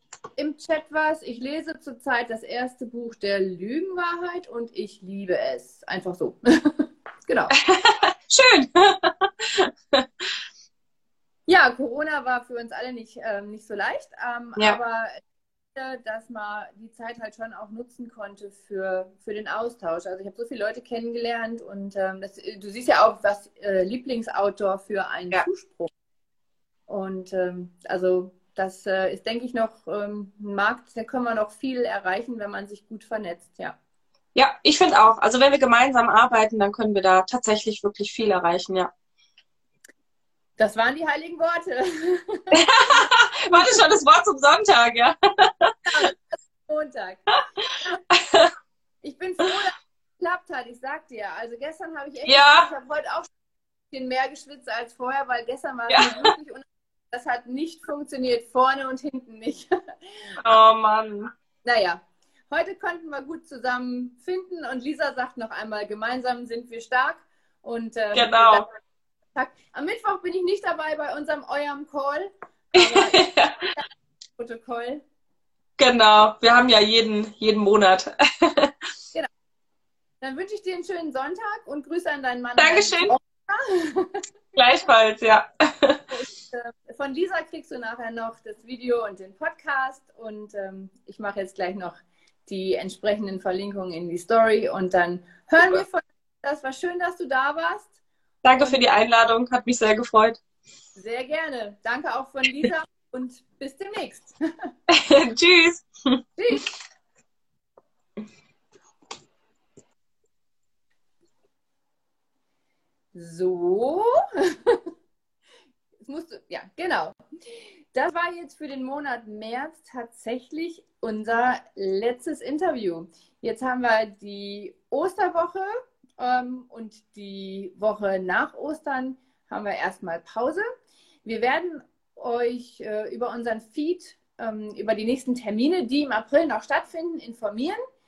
Im Chat war es, ich lese zurzeit das erste Buch der Lügenwahrheit und ich liebe es. Einfach so. Genau. Schön. ja, Corona war für uns alle nicht, ähm, nicht so leicht, ähm, ja. aber dass man die Zeit halt schon auch nutzen konnte für, für den Austausch. Also ich habe so viele Leute kennengelernt und ähm, das, du siehst ja auch, was äh, Lieblingsautor für einen ja. Zuspruch. Und ähm, also das äh, ist, denke ich, noch ähm, ein Markt, da können wir noch viel erreichen, wenn man sich gut vernetzt, ja. Ja, ich finde auch. Also wenn wir gemeinsam arbeiten, dann können wir da tatsächlich wirklich viel erreichen, ja. Das waren die heiligen Worte. War das schon das Wort zum Sonntag, ja? Montag. Ich bin froh, dass es geklappt hat. Ich sag dir. Also gestern habe ich echt, ja. ich habe heute auch ein bisschen mehr geschwitzt als vorher, weil gestern war es ja. wirklich un das hat nicht funktioniert, vorne und hinten nicht. Oh Mann. Naja, heute konnten wir gut zusammen finden und Lisa sagt noch einmal, gemeinsam sind wir stark. Und, äh, genau. Am Mittwoch bin ich nicht dabei bei unserem eurem Call. Protokoll. Genau, wir haben ja jeden, jeden Monat. genau. Dann wünsche ich dir einen schönen Sonntag und Grüße an deinen Mann. Dankeschön. Gleichfalls, ja. Und, äh, von Lisa kriegst du nachher noch das Video und den Podcast und ähm, ich mache jetzt gleich noch die entsprechenden Verlinkungen in die Story und dann hören wir von Das war schön, dass du da warst. Danke für die Einladung, hat mich sehr gefreut. Sehr gerne. Danke auch von Lisa und bis demnächst. Tschüss. Tschüss. So. Jetzt musst ja, genau. Das war jetzt für den Monat März tatsächlich unser letztes Interview. Jetzt haben wir die Osterwoche ähm, und die Woche nach Ostern haben wir erstmal Pause. Wir werden euch äh, über unseren Feed, ähm, über die nächsten Termine, die im April noch stattfinden, informieren.